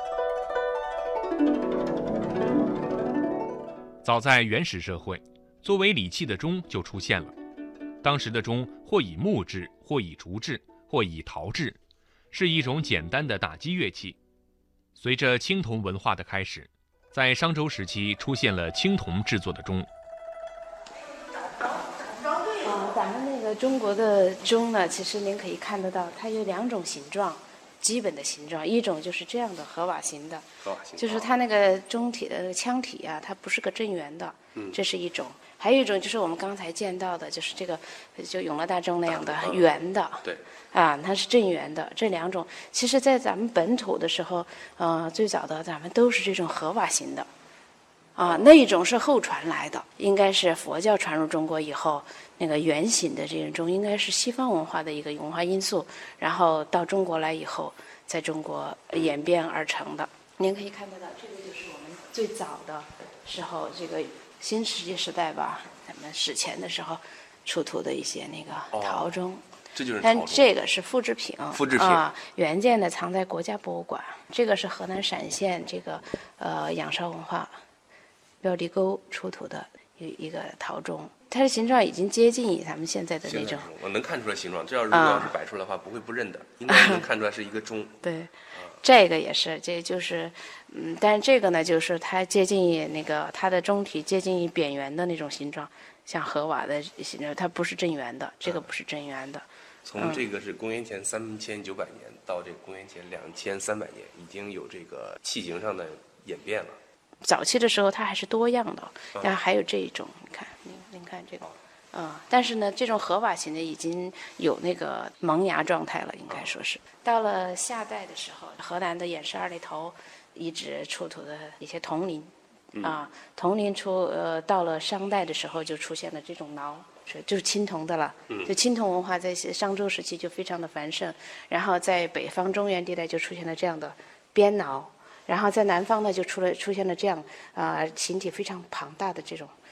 早在原始社会，作为礼器的钟就出现了。当时的钟或以木制，或以竹制，或以陶制，是一种简单的打击乐器。随着青铜文化的开始，在商周时期出现了青铜制作的钟。咱们那个中国的钟呢，其实您可以看得到，它有两种形状。基本的形状，一种就是这样的合瓦形的，就是它那个中体的那个腔体啊，它不是个正圆的，这是一种；还有一种就是我们刚才见到的，就是这个就永乐大钟那样的圆的，对，啊，它是正圆的。这两种，其实在咱们本土的时候，呃，最早的咱们都是这种合瓦形的，啊，那一种是后传来的，应该是佛教传入中国以后。那个圆形的这种钟，应该是西方文化的一个文化因素，然后到中国来以后，在中国演变而成的。您可以看得到，这个就是我们最早的时候，这个新石器时代吧，咱们史前的时候出土的一些那个陶钟。这就是但这个是复制品。复制品啊，原件的藏在国家博物馆。这个是河南陕县这个呃仰韶文化标地沟出土的一一个陶钟。它的形状已经接近于咱们现在的那种，我能看出来形状。这要如果要是摆出来的话，不会不认的，应该能看出来是一个钟。对，这个也是，这就是，嗯，但是这个呢，就是它接近于那个它的钟体接近于扁圆的那种形状，像河瓦的形状，它不是正圆的，这个不是正圆的。从这个是公元前三千九百年到这个公元前两千三百年，已经有这个器形上的演变了。早期的时候它还是多样的，然后还有这一种，你看，您您看这个，嗯，但是呢，这种合法型的已经有那个萌芽状态了，应该说是。到了夏代的时候，河南的偃师二里头遗址出土的一些铜铃，啊，铜铃出，呃，到了商代的时候就出现了这种挠，是就是青铜的了，就青铜文化在商周时期就非常的繁盛，然后在北方中原地带就出现了这样的编挠。然后在南方呢，就出了出现了这样啊，形体非常庞大的这种，